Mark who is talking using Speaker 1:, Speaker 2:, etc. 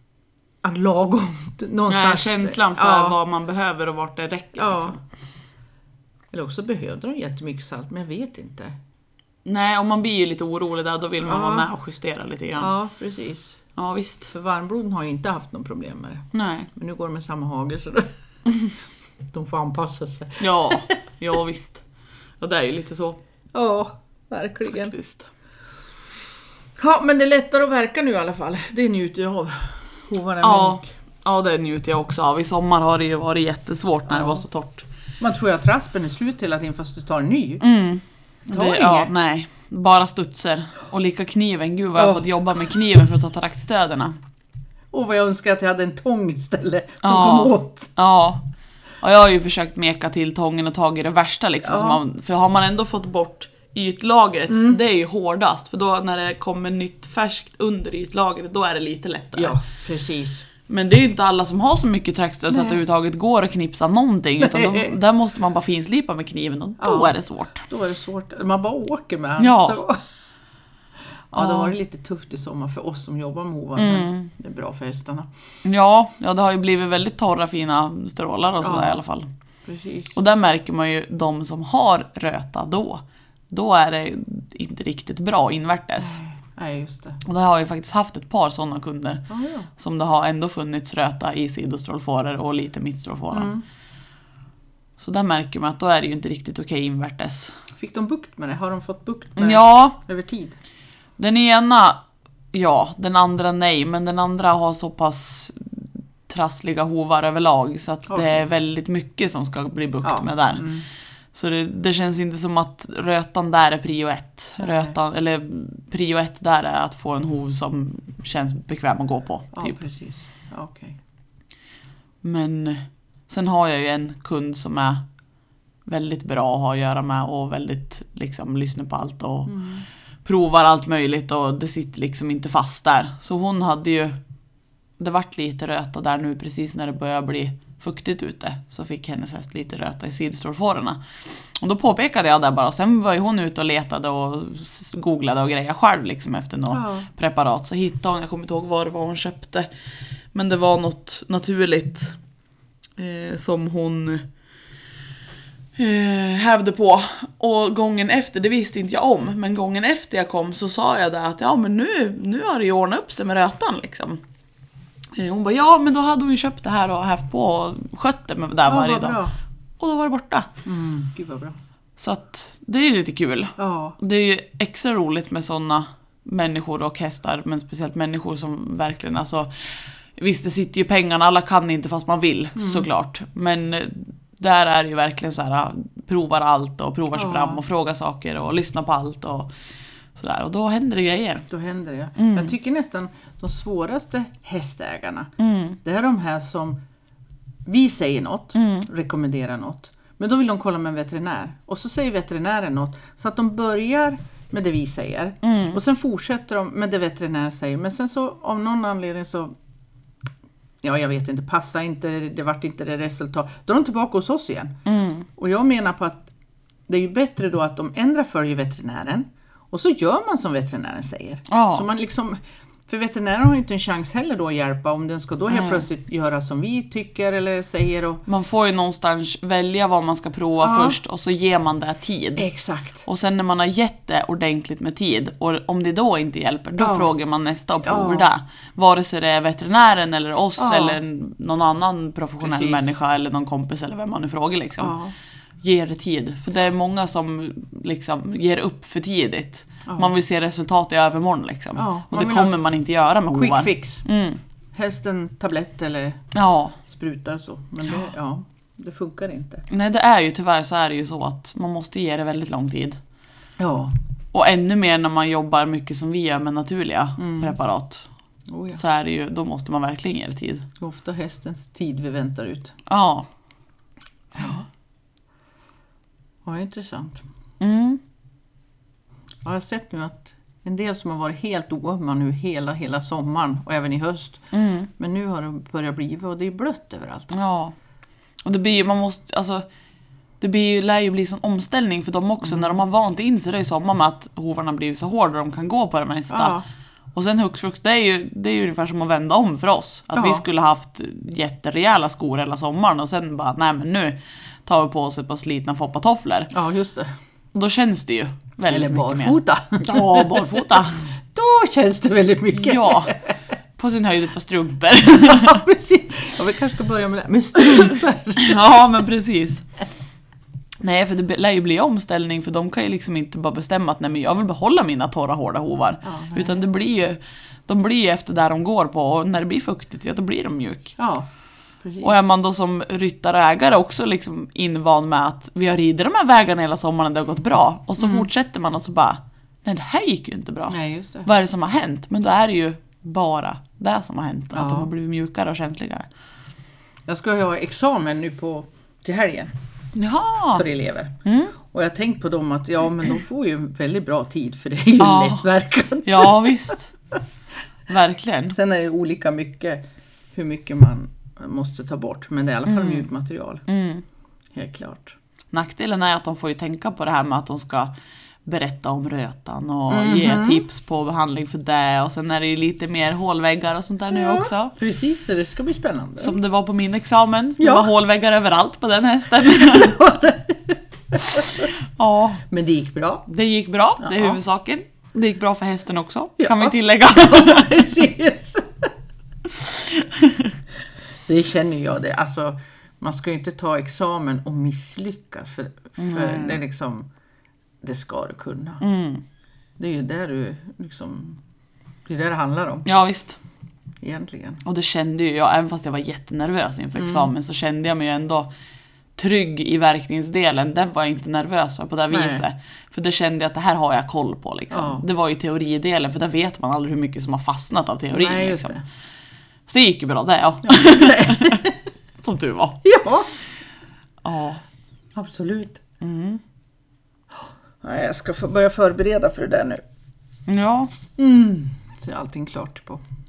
Speaker 1: att lagom. Någonstans.
Speaker 2: Nej, känslan för
Speaker 1: ja,
Speaker 2: vad man behöver och vart det räcker.
Speaker 1: ja.
Speaker 2: Liksom.
Speaker 1: Eller också behövde de jättemycket salt, men jag vet inte.
Speaker 2: Nej, och man blir ju lite orolig där, då vill man
Speaker 1: Ja.
Speaker 2: vara med och justera lite grann. Ja,
Speaker 1: Ja, precis.
Speaker 2: visst.
Speaker 1: För varmbloden har ju inte haft något problem med det.
Speaker 2: Nej.
Speaker 1: Men nu går de med samma hagel så då- de får anpassa sig.
Speaker 2: Ja, ja visst. Ja, det är ju lite så
Speaker 1: Ja, verkligen.
Speaker 2: faktiskt.
Speaker 1: Ja, men det är lättare att verka nu i alla fall. Det njuter jag av. Hovarna
Speaker 2: Ja.
Speaker 1: mink.
Speaker 2: Ja, det njuter jag också av. I sommar har det ju varit jättesvårt när det
Speaker 1: Ja.
Speaker 2: var så torrt.
Speaker 1: Man tror ju att raspen är slut hela tiden fast du tar en ny.
Speaker 2: Mm.
Speaker 1: Tar
Speaker 2: Det, ja,
Speaker 1: inget.
Speaker 2: nej. Bara studser. Och lika kniven. Gud vad jag har
Speaker 1: Åh.
Speaker 2: fått jobba med kniven för att ta traktstöderna.
Speaker 1: Och vad jag önskar att jag hade en tång istället som
Speaker 2: Ja.
Speaker 1: kom åt.
Speaker 2: Ja. Och jag har ju försökt meka till tången och tagit det värsta liksom.
Speaker 1: Ja. Mm.
Speaker 2: som Man, för har man ändå fått bort ytlagret, det är ju hårdast. För då när det kommer nytt färskt under ytlagret, då är det lite lättare.
Speaker 1: Ja, precis.
Speaker 2: Men det är ju inte alla som har så mycket traktstöd så att det överhuvudtaget går att knipsa någonting. Utan
Speaker 1: Nej.
Speaker 2: då, där måste man bara finslipa med kniven och då
Speaker 1: Ja.
Speaker 2: är det svårt.
Speaker 1: Då är det svårt. Man bara åker med den.
Speaker 2: Ja.
Speaker 1: Så. Ja, då
Speaker 2: Ja. Mm.
Speaker 1: var det lite tufft i sommar för oss som jobbar med hovarna. men Det är bra för hästarna.
Speaker 2: Ja, ja, det har ju blivit väldigt torra fina strålar och sådär
Speaker 1: Ja.
Speaker 2: i alla fall.
Speaker 1: Precis.
Speaker 2: Och där märker man ju de som har röta då. Då är det inte riktigt bra invärtes.
Speaker 1: Nej, just det.
Speaker 2: Och där har jag ju faktiskt haft ett par sådana kunder.
Speaker 1: Ja, ja.
Speaker 2: Som det har ändå funnits röta i sidostrålfåror och lite mittstrålfåra. Så där märker man att då är det ju inte riktigt okej invärtes.
Speaker 1: Fick de bukt med det? Har de fått bukt med
Speaker 2: Ja,
Speaker 1: det över tid?
Speaker 2: Den ena, ja. Den andra nej. Men den andra har så pass trassliga hovar överlag så att det
Speaker 1: Okej.
Speaker 2: är väldigt mycket som ska bli bukt
Speaker 1: Ja,
Speaker 2: med där.
Speaker 1: mm.
Speaker 2: Så det, det känns inte som att rötan där är prio ett.
Speaker 1: Nej.
Speaker 2: Rötan, eller prio ett där är att få en hov som känns bekväm att gå på.
Speaker 1: Ja,
Speaker 2: Typ.
Speaker 1: precis. Ja, Okej.
Speaker 2: Men sen har jag ju en kund som är väldigt bra att ha att göra med och väldigt liksom lyssnar på allt och
Speaker 1: Mm.
Speaker 2: provar allt möjligt och det sitter liksom inte fast där. Så hon hade ju, det vart lite röta där nu precis när det började bli fuktigt ute så fick hennes häst lite röta i sidostrålfårorna. Och då påpekade jag det bara och sen var ju hon ute och letade och s- googlade och grejade själv liksom efter något
Speaker 1: Ja.
Speaker 2: preparat. Så hittade hon, jag kommer inte ihåg vad det var hon köpte. Men det var något naturligt eh, som hon eh, hävde på. Och gången efter, det visste inte jag om, men gången efter jag kom så sa jag det att ja men nu, nu har det ju ordnat upp sig med rötan liksom. Eh, Hon bara ja men då hade hon ju köpt det här och haft på och skött det med det där
Speaker 1: Ja,
Speaker 2: varje
Speaker 1: vad
Speaker 2: dag.
Speaker 1: bra.
Speaker 2: Och då var det borta.
Speaker 1: Mm. Gud vad bra.
Speaker 2: Så att det är ju lite kul.
Speaker 1: Ja,
Speaker 2: Det är ju extra roligt med sådana människor och hästar, men speciellt människor som verkligen alltså Visst, det sitter
Speaker 1: Mm.
Speaker 2: ju pengarna, alla kan inte fast man vill såklart. Men eh, där är det ju verkligen så här provar allt och provar sig
Speaker 1: Ja.
Speaker 2: fram och frågar saker och lyssnar på allt och sådär. Och då händer det grejer.
Speaker 1: Då händer det. Jag tycker nästan de svåraste hästägarna, det är de här som vi säger något, rekommenderar något, men då vill de kolla med en veterinär. Och så säger veterinären något, så att de börjar med det vi säger och sen fortsätter de med det veterinär säger. Men sen så av någon anledning så, ja jag vet inte, passar inte, det vart inte det resultat. Då är de tillbaka hos oss igen. Och jag menar på att det är ju bättre då att de ändrar följer veterinären och så gör man som veterinären säger.
Speaker 2: Ja.
Speaker 1: Så man liksom, för veterinären har ju inte en chans heller då att hjälpa om den ska då helt
Speaker 2: Nej.
Speaker 1: plötsligt göra som vi tycker eller säger. Och,
Speaker 2: Man får ju någonstans välja vad man ska prova
Speaker 1: Ja.
Speaker 2: först och så ger man det tid.
Speaker 1: Exakt.
Speaker 2: Och sen när man har gett det ordentligt med tid och om det då inte hjälper, då
Speaker 1: Ja.
Speaker 2: frågar man nästa och provar
Speaker 1: Ja.
Speaker 2: det. Vare sig det är veterinären eller oss
Speaker 1: Ja.
Speaker 2: eller någon annan professionell
Speaker 1: Precis.
Speaker 2: människa eller någon kompis eller vem man nu frågar liksom.
Speaker 1: Ja.
Speaker 2: Ge det tid. För det är många som liksom ger upp för tidigt.
Speaker 1: Ja.
Speaker 2: Man vill se resultat i övermorgon liksom.
Speaker 1: Ja,
Speaker 2: och
Speaker 1: man
Speaker 2: det
Speaker 1: vill ha-
Speaker 2: kommer man inte göra med hovar.
Speaker 1: Quick fix.
Speaker 2: Mm.
Speaker 1: Hästen tablett eller
Speaker 2: Ja.
Speaker 1: sprutar så. Men det, ja, det funkar inte.
Speaker 2: Nej det är ju tyvärr så är det ju så att man måste ge det väldigt lång tid.
Speaker 1: Ja.
Speaker 2: Och ännu mer när man jobbar mycket som vi gör med naturliga
Speaker 1: Mm.
Speaker 2: preparat.
Speaker 1: Oh ja.
Speaker 2: så är det ju, då måste man verkligen ge det tid.
Speaker 1: Ofta hästens tid vi väntar ut.
Speaker 2: Ja.
Speaker 1: Ja, intressant.
Speaker 2: Mm.
Speaker 1: Ja, jag har sett nu att en del som har varit helt oömma nu hela, hela sommaren och även i höst.
Speaker 2: Mm.
Speaker 1: Men nu har det börjat bli och det är blött överallt.
Speaker 2: Ja. Och det blir ju, man måste, alltså det blir, ju- lär ju bli sån omställning för dem
Speaker 1: Mm.
Speaker 2: också när de har vant in sig det i sommar med att hovarna blivit så hårda och de kan gå på det mesta.
Speaker 1: Ja,
Speaker 2: Och sen hux flux, det är, ju, det är ju ungefär som att vända om för oss. Att
Speaker 1: Ja.
Speaker 2: vi skulle haft jätterejäla skor hela sommaren och sen bara, nej men nu tar vi på oss ett par slitna foppatofflor.
Speaker 1: ja just det.
Speaker 2: Och då känns det ju väldigt
Speaker 1: Eller
Speaker 2: mycket mer.
Speaker 1: barfota.
Speaker 2: Ja, barfota.
Speaker 1: Då känns det väldigt mycket.
Speaker 2: Ja. På sin höjd ett par strumpor.
Speaker 1: Ja, precis. Ja, vi kanske ska börja med det. här. Men strumpor.
Speaker 2: Ja men precis. Nej för det lär ju bli omställning för de kan ju liksom inte bara bestämma att nej men jag vill behålla mina torra hårda hovar.
Speaker 1: Ja, nej.
Speaker 2: Utan det blir ju, de blir ju efter där de går på och när det blir fuktigt, ja då blir de mjuk.
Speaker 1: Ja, precis.
Speaker 2: Och är man då som ryttare och ägare också liksom invand med att vi har ridit de här vägarna hela sommaren, det har gått bra. Och så fortsätter man och så bara, nej det här gick ju inte bra.
Speaker 1: Mm. Nej, just det.
Speaker 2: Vad är det som har hänt? Men då är det ju bara det som har hänt,
Speaker 1: Ja.
Speaker 2: att de har blivit mjukare och känsligare.
Speaker 1: Jag ska ju ha examen nu på, till helgen
Speaker 2: Jaha!
Speaker 1: för elever.
Speaker 2: Mm.
Speaker 1: Och jag har tänkt på dem att ja, men de får ju väldigt bra tid för det är ju
Speaker 2: Ja.
Speaker 1: lättverkande.
Speaker 2: Ja visst. Verkligen.
Speaker 1: Sen är det olika mycket hur mycket man måste ta bort, men det är i alla fall mjukt material. Helt klart.
Speaker 2: Nackdelen är att de får ju tänka på det här med att de ska berätta om rötan och
Speaker 1: Mhm.
Speaker 2: ge tips på behandling för det och sen är det ju lite mer hålväggar och sånt där nu också.
Speaker 1: Precis, så det ska bli spännande.
Speaker 2: Som det var på min examen, det
Speaker 1: Ja.
Speaker 2: var hålväggar överallt på den hästen. ja,
Speaker 1: Men det gick bra.
Speaker 2: det gick bra, det är
Speaker 1: Ja.
Speaker 2: huvudsaken. Det gick bra för hästen också,
Speaker 1: Ja.
Speaker 2: kan vi tillägga.
Speaker 1: Precis. det känner jag det. Alltså, man ska ju inte ta examen och misslyckas. För, för det är liksom, det ska du kunna. Det är ju där du liksom, det är där det handlar om
Speaker 2: Ja visst.
Speaker 1: egentligen.
Speaker 2: Och det kände ju jag, även fast jag var jättenervös inför
Speaker 1: Mm.
Speaker 2: examen så kände jag mig ju ändå trygg i verkningsdelen. Den var jag inte nervös för på det
Speaker 1: Nej.
Speaker 2: viset. För det kände jag att det här har jag koll på. Liksom.
Speaker 1: Ja.
Speaker 2: Det var ju teoridelen för där vet man aldrig hur mycket som har fastnat av teorin.
Speaker 1: Nej, just
Speaker 2: liksom.
Speaker 1: det.
Speaker 2: Så det gick ju bra det ja. som tur var.
Speaker 1: Ja,
Speaker 2: Ja.
Speaker 1: absolut. Mm. Ja, jag ska få börja förbereda för det där nu.
Speaker 2: ja.
Speaker 1: Mm. Så är allting klart på